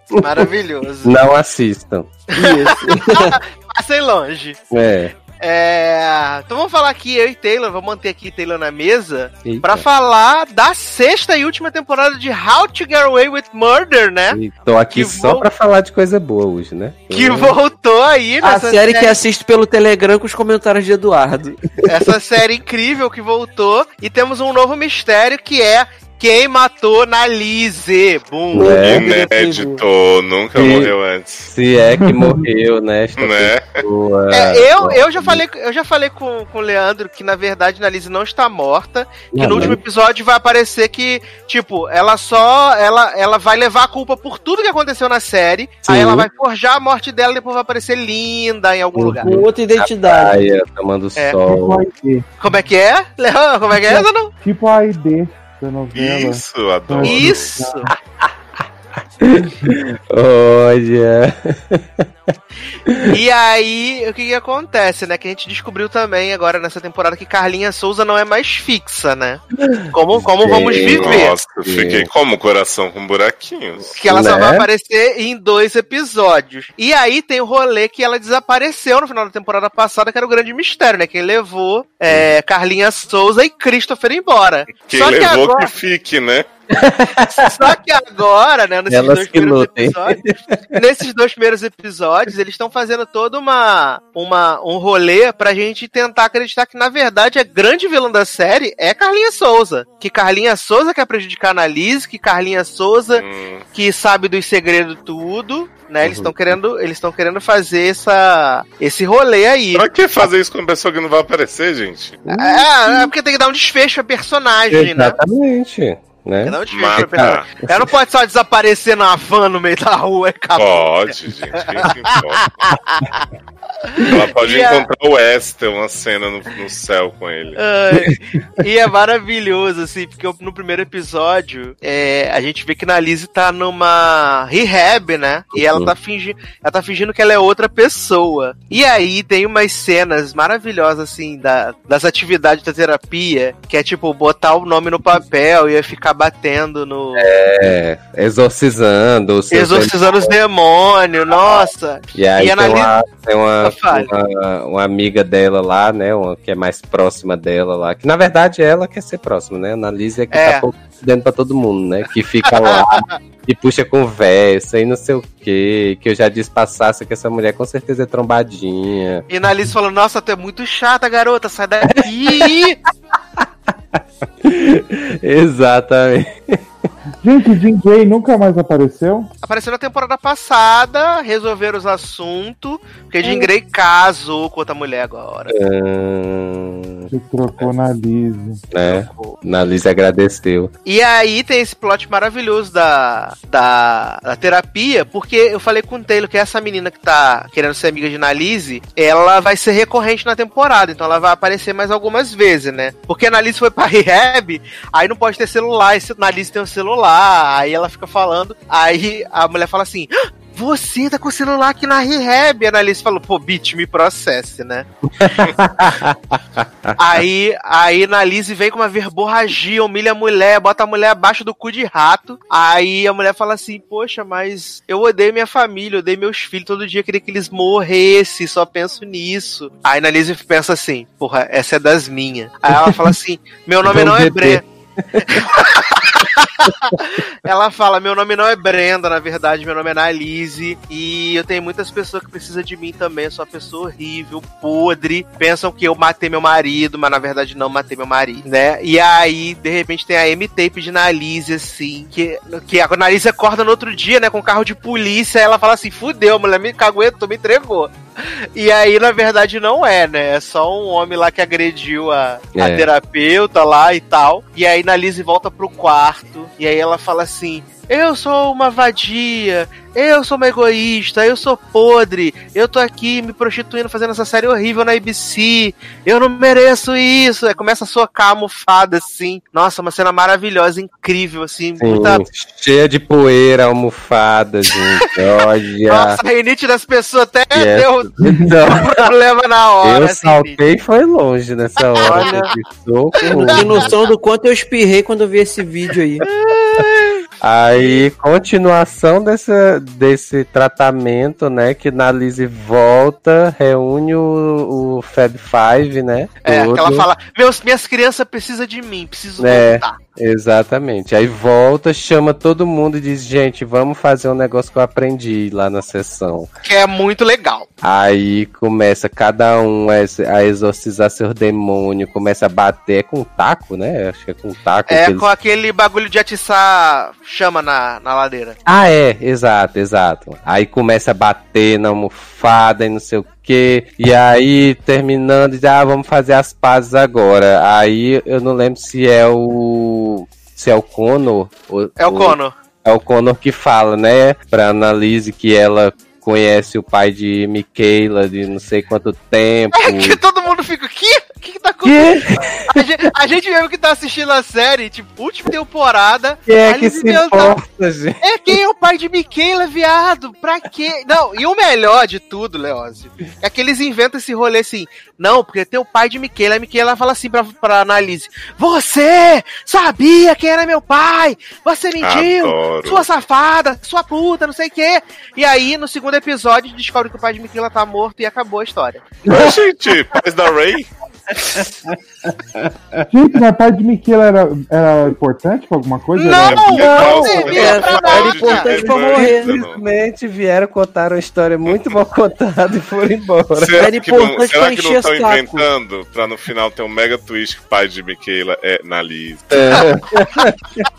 Maravilhoso. Não assistam. Isso. Passei longe. É. É, então vamos falar aqui, eu e Taylor, vou manter aqui Taylor na mesa, Eita. pra falar da sexta e última temporada de How to Get Away with Murder, né? E tô aqui Que só vo- pra falar de coisa boa hoje, né? Que voltou aí a nessa série que assiste pelo Telegram com os comentários de Eduardo. essa série incrível que voltou. E temos um novo mistério que é quem matou na Lise. Boom. É. Inédito, nunca Sim. morreu antes. Se é que morreu, né? Esta Né? pessoa. É, eu, eu já falei, eu já falei com, com o Leandro que, na verdade, Nalise não está morta. Que Não, no último não. episódio vai aparecer que, tipo, ela só. Ela, ela vai levar a culpa por tudo que aconteceu na série. Sim. Aí ela vai forjar a morte dela e depois vai aparecer linda em algum Uhum. lugar. Com outra identidade. Praia, tomando É. sol. Tipo a. Como é que é? Leandro, como é que é não? Tipo a ID da novela. Isso, adoro. Isso! Olha. E aí, o que que acontece, né? Que a gente descobriu também agora nessa temporada que Carlinha Souza não é mais fixa, né? Como, como vamos viver? Nossa, eu fiquei como coração com buraquinhos. Que ela só Né? vai aparecer em dois episódios. E aí tem o rolê que ela desapareceu no final da temporada passada, que era o grande mistério, né? Quem levou é, Carlinha Souza e Christopher embora. Quem só, que levou agora, que fique, né? só que agora, né, nesses Elas dois primeiros lutem. episódios, nesses dois primeiros episódios, eles estão fazendo todo uma, uma um rolê pra gente tentar acreditar que, na verdade, a grande vilã da série é Carlinha Souza. Que Carlinha Souza quer prejudicar a Annalise, que Carlinha Souza Hum, que sabe dos segredos tudo, né? Eles Uhum. estão querendo, eles estão querendo fazer essa esse rolê aí. pra que fazer isso com uma pessoa que não vai aparecer, gente? É, é porque tem que dar um desfecho a personagem, né? Exatamente. Né? um desfecho Mas. Ela não pode só desaparecer na van no meio da rua e acabou. Pode, gente. Ela pode E a- encontrar o Esther, uma cena no, no céu com ele. Ai, e é maravilhoso, assim, porque no primeiro episódio é, a gente vê que a Lizzie tá numa rehab, né? E ela tá, fingindo, ela tá fingindo que ela é outra pessoa. E aí tem umas cenas maravilhosas, assim, da, das atividades da terapia, que é tipo botar o nome no papel e ficar batendo no. É, exorcizando os Exorcizando os demônios, nossa! E aí E tem, uma, tem uma, Fale. uma, uma amiga dela lá, né? Uma que é mais próxima dela lá. Que na verdade ela quer ser próxima, né? A Annalise é que É. tá pouco dentro pra todo mundo, né? Que fica lá e puxa conversa e não sei o que. Que eu já disse passasse que essa mulher com certeza é trombadinha. E na Alice falando, nossa, tu é muito chata, garota, sai daqui! Exatamente. Gente, Jim Gray nunca mais apareceu? Apareceu na temporada passada, resolveram os assuntos, porque Jean Grey casou com outra mulher agora. Hum, Que trocou na Lise. né? Annalise agradeceu. E aí tem esse plot maravilhoso da, da, da terapia, porque eu falei com o Taylor que essa menina que tá querendo ser amiga de Annalise, ela vai ser recorrente na temporada, então ela vai aparecer mais algumas vezes, né? Porque a Annalise foi pra rehab, aí não pode ter celular, e se a Annalise tem um celular, aí ela fica falando, aí a mulher fala assim... "Ah, Você tá com o celular aqui na rehab. A Annalise falou, pô, bitch, me processe, né? aí, aí a Annalise vem com uma verborragia, humilha a mulher, bota a mulher abaixo do cu de rato. Aí a mulher fala assim, poxa, mas eu odeio minha família, eu odeio meus filhos, todo dia eu queria que eles morressem, só penso nisso. Aí a Annalise pensa assim, porra, essa é das minhas. Aí ela fala assim, meu nome não é Brenda. Ela fala: Meu nome não é Brenda, na verdade, meu nome é Annalise. E eu tenho muitas pessoas que precisam de mim também. Eu sou uma pessoa horrível, podre. Pensam que eu matei meu marido, mas na verdade não matei meu marido, né? E aí, de repente, tem a M-Tape de Annalise, assim. Que, que a Annalise acorda no outro dia, né? Com um carro de polícia. Ela fala assim: Fudeu, mulher me caguetou, me entregou. E aí, na verdade, não é, né? É só um homem lá que agrediu a, a É. terapeuta lá e tal. E aí, Annalise volta pro quarto. E aí ela fala assim: eu sou uma vadia, eu sou uma egoísta, eu sou podre, eu tô aqui me prostituindo fazendo essa série horrível na ABC, eu não mereço isso. Aí começa a socar a almofada assim. Nossa, uma cena maravilhosa, incrível, assim. Sim, Muita... cheia de poeira, almofada, gente. Olha. Nossa, a rinite das pessoas até Yes. deu Não, problema na hora. eu assim, saltei e foi longe nessa hora. Olha. não tenho noção do quanto eu espirrei quando eu vi esse vídeo aí. Aí, continuação desse, desse tratamento, né? Que na Lizzie volta, reúne o, o Fab Five, né? É, que ela fala, Meus, minhas crianças precisam de mim, preciso É. voltar. Exatamente. Aí volta, chama todo mundo e diz: gente, vamos fazer um negócio que eu aprendi lá na sessão. Que é muito legal. Aí começa cada um a ex- a exorcizar seu demônio, começa a bater é com taco, né? Acho que é com taco. É com aquele bagulho de atiçar chama na, na ladeira. Ah, é, exato, exato. Aí começa a bater na almofada e não sei o que. E aí, terminando, diz, ah, vamos fazer as pazes agora. Aí eu não lembro se é o. Se é o Conor. ou- É o Conor. É o Conor que fala, né? Pra Annalise que ela conhece o pai de Michaela de não sei quanto tempo. É que todo mundo fica, que? O que, que tá acontecendo? A gente, a gente mesmo que tá assistindo a série, tipo, última temporada. Quem é que se tá- importa, gente? É quem é o pai de Michaela, viado? Pra quê? Não, e o melhor de tudo, Leózio, é que eles inventam esse rolê assim. Não, porque tem o pai de Michaela. A Michaela fala assim pra, pra Annalise: Você sabia quem era meu pai? Você mentiu! Adoro. Sua safada, sua puta, não sei o quê. E aí, no segundo episódio, descobre que o pai de Michaela tá morto e acabou a história. Mas, gente, pais da Ray? Gente, mas pai de Miquela era, era importante pra alguma coisa? Não! Era- não servia é, pra era nada. importante pra Não, morrer. não. Simplesmente vieram contar uma história muito mal contada e foram embora. Será Era que não, importante será pra que não encher estão inventando pra no final ter um mega twist que o pai de Michaela é na Liz?